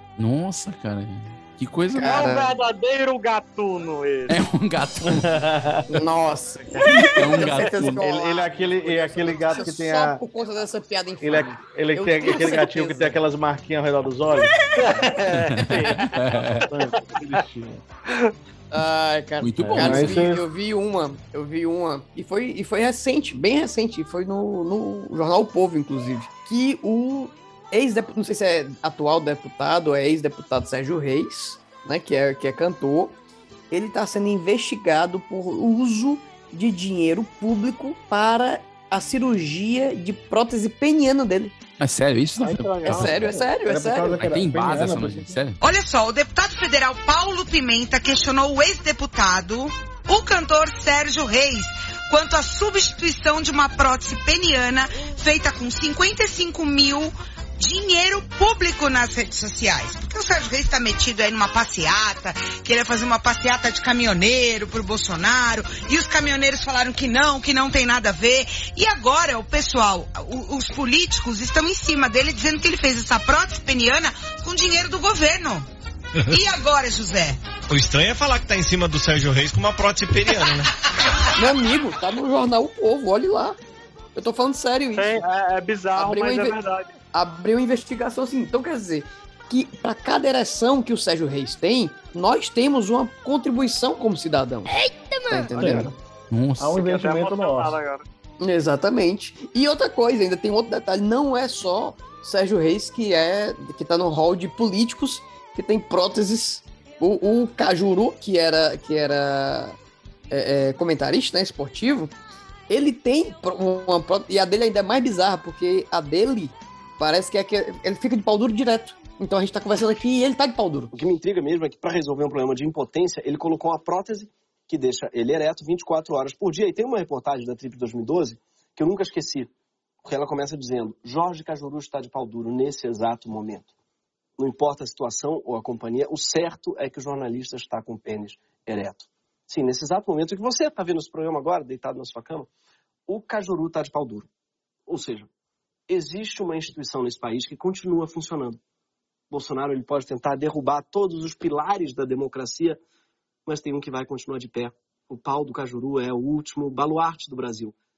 Nossa, cara. Que coisa. É um verdadeiro gatuno ele. É um gato. Nossa, É um certeza gato. que eu- Ele, ele é aquele, é aquele gato que tem só a. por conta dessa piada Ele é, infame. ele Eu tem tenho aquele gatinho certeza. que tem aquelas marquinhas ao redor dos olhos. É, é Ai, cara. Muito bom. Cara, eu mas vi, é- eu vi uma, eu vi uma, e foi, e foi recente, bem recente, foi no, no Jornal O Povo, inclusive, que o ex-deputado, não sei se é atual deputado ou é ex-deputado Sérgio Reis, né, que é, que é cantor, ele está sendo investigado por uso de dinheiro público para a cirurgia de prótese peniana dele. É sério isso? Ai, que legal. É sério, é sério, é Era por causa sério. Aí daquela- tem base essa Peniana, notícia. Sério? Olha só, o deputado federal Paulo Pimenta questionou o ex-deputado, o cantor Sérgio Reis, quanto à substituição de uma prótese peniana feita com 55 mil dinheiro público nas redes sociais. Porque o Sérgio Reis está metido aí numa passeata, queria fazer uma passeata de caminhoneiro pro Bolsonaro, e os caminhoneiros falaram que não, que não tem nada a ver. E agora o pessoal, o- os políticos estão em cima dele dizendo que ele fez essa prótese peniana com dinheiro do governo. E agora, José? O estranho é falar que tá em cima do Sérgio Reis com uma prótese periana, né? Meu amigo, tá no Jornal O Povo, olhe lá. Eu tô falando sério isso. Tem- é, é bizarro, Abriu mas a é inve- verdade. abriu uma investigação assim. Então quer dizer que para cada ereção que o Sérgio Reis tem, nós temos uma contribuição como cidadão. Eita, mano! Tá entendendo? Nossa. Há um Fiquei é até né, investimento emocionado nosso. agora. Exatamente. E outra coisa, ainda tem um outro detalhe, não é só Sérgio Reis que é que tá no hall de políticos que tem próteses. O, o Cajuru, que era que era é, é, comentarista, né, esportivo, ele tem pró- uma prótese, e a dele ainda é mais bizarra, porque a dele parece que é que ele fica de pau duro direto. Então a gente tá conversando aqui e ele tá de pau duro. O que me intriga mesmo é que para resolver um problema de impotência, ele colocou uma prótese que deixa ele ereto 24 horas por dia. E tem uma reportagem da Trip 2012 que eu nunca esqueci, porque ela começa dizendo: Jorge Cajuru está de pau duro nesse exato momento. Não importa a situação ou a companhia, o certo é que o jornalista está com o pênis ereto. Sim, nesse exato momento que você está vendo esse programa agora, deitado na sua cama, o Cajuru está de pau duro. Ou seja, existe uma instituição nesse país que continua funcionando. Bolsonaro ele pode tentar derrubar todos os pilares da democracia, mas tem um que vai continuar de pé. O pau do Cajuru é o último baluarte do Brasil.